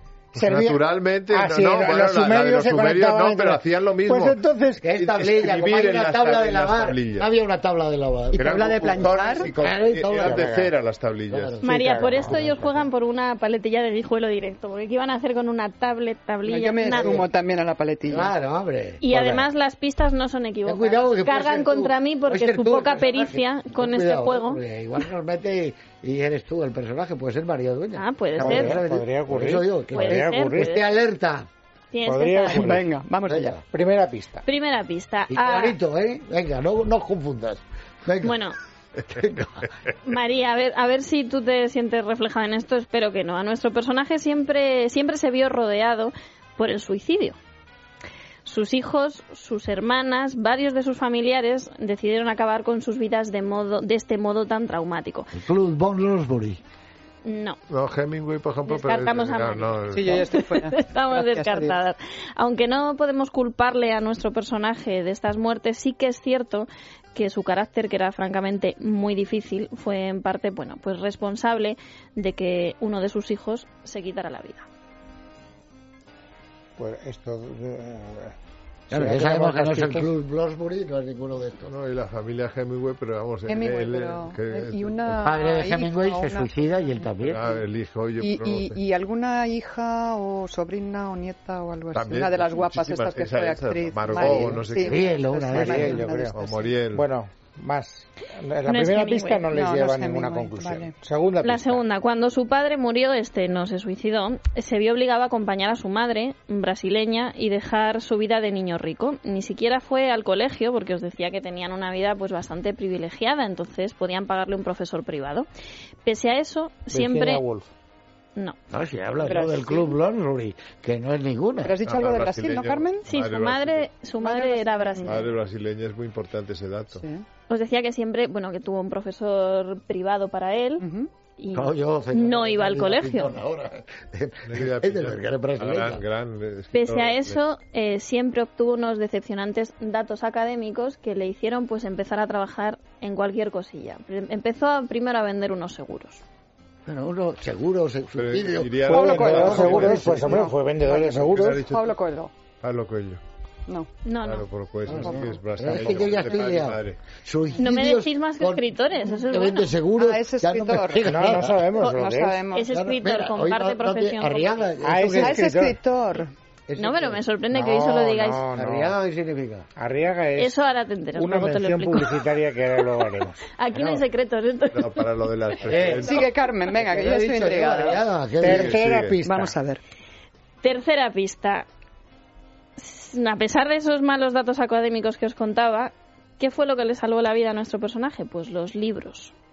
Pues servía- naturalmente, Ah, no, sí, no, los bueno, la- la de sumerios los se sumerios conectaban no, entre- pero hacían lo mismo. Pues entonces, Que es tablilla, como hay Escribir en una las tabla tab- de en las lavar. tablillas. Había una tabla de lavar. Y Eran tabla de con planchar. cupones y con- Claro, y y- tabla eran de de planchar. cera las tablillas. Claro. María, claro, por no, esto ellos juegan por una paletilla de guijuelo directo, porque ¿qué iban a hacer con una tablet, tablilla, Yo me nada? sumo también a la Ah, paletilla. Claro, hombre. Y Vale. además las pistas no son Ten equivocadas. cuidado que puede Cargan ser tú. contra mí Puede porque ser su tú el poca personaje. pericia Ten con este cuidado, juego. porque igual nos mete y, y eres tú el personaje, puede ser María Dueña. Ah, puede Podría- ser. podría Por ocurrir. eso digo que Puede podría ser, ocurrir. esté Este alerta. Tienes Podría que estar- ocurrir. Venga, vamos Venga. allá. primera pista. Primera pista. Y Ah, clarito, ¿eh? Venga, no, no os confundas. Venga. bueno, Venga. María, a ver, a ver si tú te sientes reflejada en esto, espero que no. A nuestro personaje siempre, siempre se vio rodeado por el suicidio. Sus hijos, sus hermanas, varios de sus familiares decidieron acabar con sus vidas de, modo, de este modo tan traumático. El Club Von Lonsbury. No, No, Hemingway, por ejemplo, Descartamos a pero, María. no, no, Sí, yo ya estoy fuera. estamos Gracias a Dios. descartadas. Aunque no podemos culparle a nuestro personaje de estas muertes, sí que es cierto que su carácter, que era francamente muy difícil, fue en parte, bueno, pues responsable de que uno de sus hijos se quitara la vida. Pues esto. eh, Claro, si ya no sabemos que no tenemos es el pistas- Club Lonsbury, no es ninguno de estos. no, y la familia Hemingway, pero vamos, el- Hemingway, el- pero- que- y una El padre de hija, Hemingway se una- suicida y él también. ah, el hijo, yo Y, pero no y, sé. y alguna hija o sobrina o nieta o algo así. También, una de las guapas muchísimas, estas que esa- fue esa, actriz. Margot, no sé qué. Mariel, una de Mariel, ellas, yo una de creo. estas. o Moriel. Bueno, más. La No es primera Hemingway. pista no les No, no lleva a es ninguna Hemingway, conclusión. vale. Segunda pista. La segunda, cuando su padre murió, este no se suicidó, se vio obligado a acompañar a su madre, brasileña, y dejar su vida de niño rico. Ni siquiera fue al colegio, porque os decía que tenían una vida pues bastante privilegiada, entonces podían pagarle un profesor privado. Pese a eso, siempre Virginia Woolf. no. No, si hablas Pero tú del sí. Club Lonsbury, que no es ninguna. Pero has dicho Ah, algo de la Brasil, ¿no, brasileña. Carmen? Sí, Madre su madre, brasileña. su madre era brasileña. Madre brasileña es muy importante ese dato. Sí. Os decía que siempre, bueno, que tuvo un profesor privado para él Ujú. y No, yo, señor, no iba al Nelly la colegio. Pintona Ahora. Negrida Es de Pintón, los que eres brasileña. gran, gran escritor. Pese a eso, eh, siempre obtuvo unos decepcionantes datos académicos que le hicieron pues empezar a trabajar en cualquier cosilla. Pr- Empezó a- primero a vender unos seguros. Bueno, uno seguro, se Pero suicidio. iría- Fue Pablo vendedor de Coelho. seguros, pues hombre, fue vendedor de seguros. Dicho- Pablo Coelho. Pablo Coelho. No. No, claro, pues. no. por Coelho, No, sí no. que es Pero brasileño. es que yo ya de estoy padre y liado. madre. No Suicidios me decís más que con- escritores, eso es que bueno. vende seguros, Ah, ese ya no me escritor. digas No, no nada. sabemos lo No que es. sabemos. Ese Claro, escritor mira, hoy comparte no- no te- profesión. con- Arriaga, eh, Ah, ¿eso ese- qué Ah, es? ese escritor. Ese No, pero qué me es? sorprende que hoy solo digáis. No, no. Arriaga, ¿qué significa? Arriaga es Eso ahora te enteras, una luego te lo mención explico. publicitaria que ahora luego haremos. Aquí no hay No. secretos. esto- No, para lo de las presidencias. Sigue Carmen, venga, que yo Lo he estoy dicho yo, intrigada. Arriaga, ¿qué dices? Tercera sigue. pista. Vamos a ver. Tercera pista. S- A pesar de esos malos datos académicos que os contaba, ¿qué fue lo que le salvó la vida a nuestro personaje? Pues los libros.